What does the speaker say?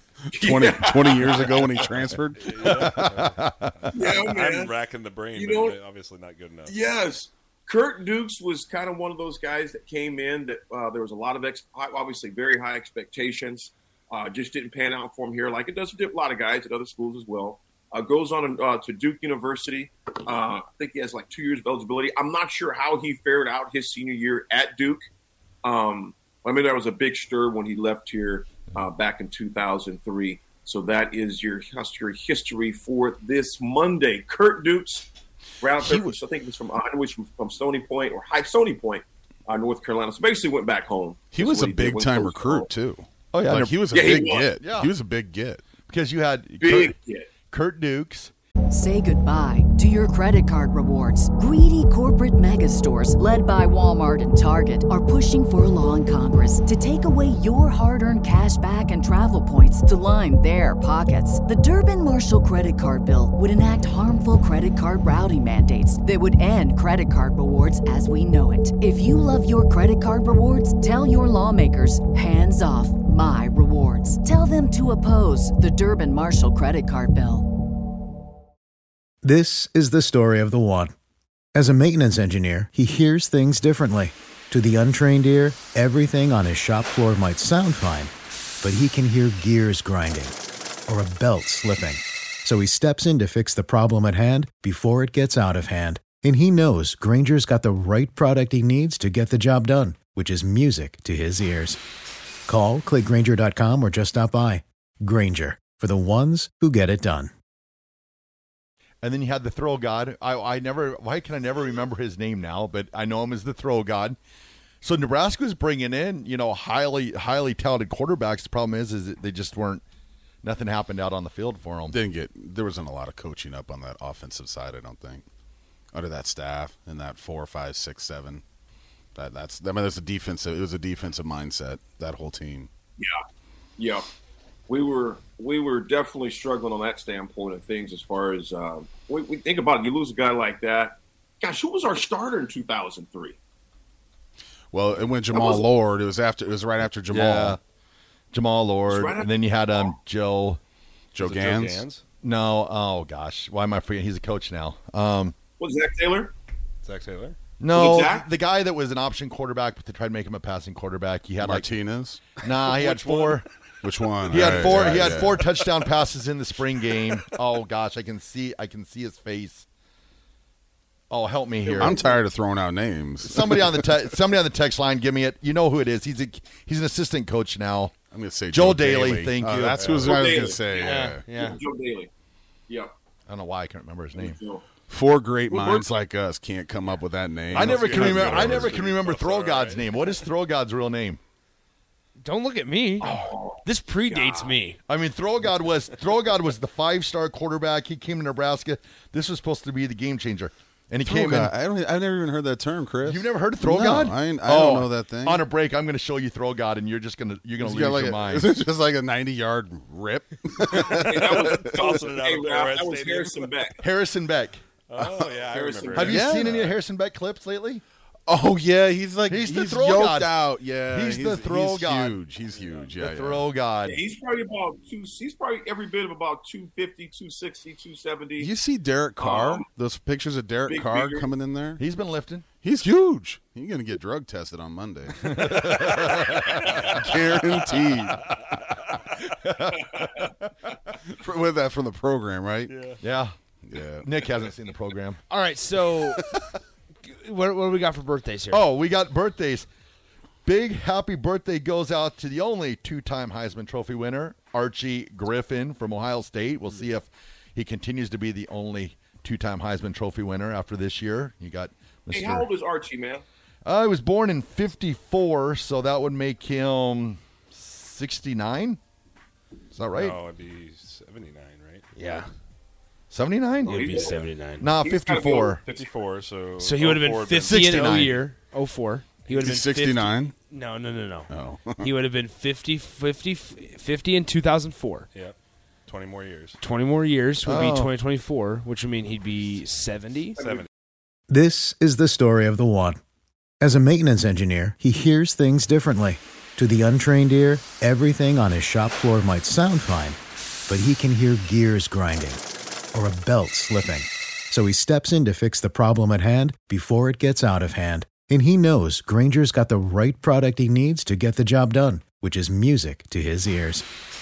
20, 20 years ago when he transferred. Yeah, I'm racking the brain, You but don't- I'm obviously not good enough. Yes. Kurt Dukes was kind of one of those guys that came in that uh, there was a lot of ex- obviously very high expectations. Uh, just didn't pan out for him here, like it does with a lot of guys at other schools as well. Uh, goes on uh, to Duke University. Uh, I think he has like two years of eligibility. I'm not sure how he fared out his senior year at Duke. Um, I mean, there was a big stir when he left here uh, back in 2003. So that is your Husker history for this Monday. Kurt Dukes, right out there, I think it was from I know it was from, from Stony Point or High Stony Point, uh, North Carolina. So basically, went back home. He That's was what a he did big when he time was recruit too. Oh, yeah, like they're- he was a yeah, he big was. get. Yeah. He was a big get. Because you had Big Kurt, kid. Kurt Dukes. Say goodbye to your credit card rewards. Greedy corporate mega stores, led by Walmart and Target, are pushing for a law in Congress to take away your hard earned cash back and travel points to line their pockets. The Durbin Marshall credit card bill would enact harmful credit card routing mandates that would end credit card rewards as we know it. If you love your credit card rewards, tell your lawmakers hands off my rewards. Tell them to oppose the Durbin Marshall credit card bill. This is the story of the one. As a maintenance engineer, he hears things differently. To the untrained ear, everything on his shop floor might sound fine, but he can hear gears grinding or a belt slipping. So he steps in to fix the problem at hand before it gets out of hand. And he knows Granger's got the right product he needs to get the job done, which is music to his ears. Call, click Granger.com, or just stop by. Granger, for the ones who get it done. And then you had the Throw God. I, I never, why can I never remember his name now? But I know him as the Throw God. So Nebraska was bringing in, you know, highly, highly talented quarterbacks. The problem is, is that they just weren't, nothing happened out on the field for them. Didn't get there wasn't a lot of coaching up on that offensive side. I don't think under that staff and that four, five, six, seven. That that's I mean that's a defensive. It was a defensive mindset that whole team. Yeah. we were we were definitely struggling on that standpoint of things as far as um, we, we think about it. You lose a guy like that. Gosh, who was our starter in 2003? Well, it went Jamal wasn't- Lord. It was after. It was right after Jamal. Yeah. Jamal Lord, right up- and then you had um Joe. Joe Was it Joe Gans. Gans? No, oh gosh, why am I forgetting? He's a coach now. Um, Was Zach Taylor? Zach Taylor. no, Zach? the guy that was an option quarterback, but they tried to make him a passing quarterback. He had like Martinez. nah, he had four. Which one? He had Right, four. right, he had yeah. four touchdown passes in the spring game. Oh gosh, I can see. I can see his face. Oh, help me here. I'm tired of throwing out names. somebody on the te- somebody on the text line, give me it. You know who it is. He's a he's an assistant coach now. I'm gonna say Joel Joe Daly, Daly. thank Oh, you. That's who I was gonna Daly. say. Yeah. yeah. Joe Daly. Yep. I don't know why I can't remember his name. Joe. Four great minds like us can't come up with that name. I never can Yeah. remember. I never can remember Throw God's name. What is Throw God's real name? Don't look at me. Oh, this predates me. I mean, Throgod was Throgod was the five star quarterback. He came to Nebraska. This was supposed to be the game changer, and he Throw came Oh, God. in. I don't. I never even heard that term, Chris. You've never heard of Throgod? No, I, ain't- I Oh, don't know that thing. On a break, I'm going to show you Throgod, and you're just going to you're going He's to got lose like your a- mind. it's just like a 90 yard rip. Hey, that was, Tossing it out hey, of there, Ralph, Red that was Stadium. Harrison Beck. Harrison Beck. Oh yeah, I Harrison remember. Have you Yeah. seen any of Harrison Beck clips lately? Oh yeah, he's like He's he's, the throw throw yoked God. out. Yeah, He's the throw he's God. Huge. He's huge. Yeah, the yeah. Yeah, Throgod. he's probably about two. He's probably every bit of about 250, 260, 270. You see Derek Carr? Um, Those pictures of Derek big Carr figure. coming in there. He's been lifting. He's huge. He's gonna get drug tested on Monday. Guaranteed. Fr- With that from the program, right? Yeah. Yeah. Yeah. Nick hasn't seen the program. All right, so what, what do we got for birthdays here? Oh, we got birthdays. Big happy birthday goes out to the only two time Heisman Trophy winner, Archie Griffin from Ohio State. We'll see if he continues to be the only two time Heisman Trophy winner after this year. You got Mr. hey, how old is Archie, man? I was born in 54, so that would make him 69. Is that right? No, it'd be 79, right? yeah, 79? it'd be he's- seventy nine. Nah, He's gotta be 54. 54. So So he would have 04 Oh, been would've fifty in 0 69. year. 04. He would have been He's 69. 50 No, no, no, no. Oh. he would have been 50, 50, 50 in 2004. Yep. 20 more years. 20 more years would be Oh. 2024, which would mean he'd be 70. This is the story of the one. As a maintenance engineer, he hears things differently. To the untrained ear, everything on his shop floor might sound fine, but he can hear gears grinding or a belt slipping. So he steps in to fix the problem at hand before it gets out of hand. And he knows Granger's got the right product he needs to get the job done, which is music to his ears.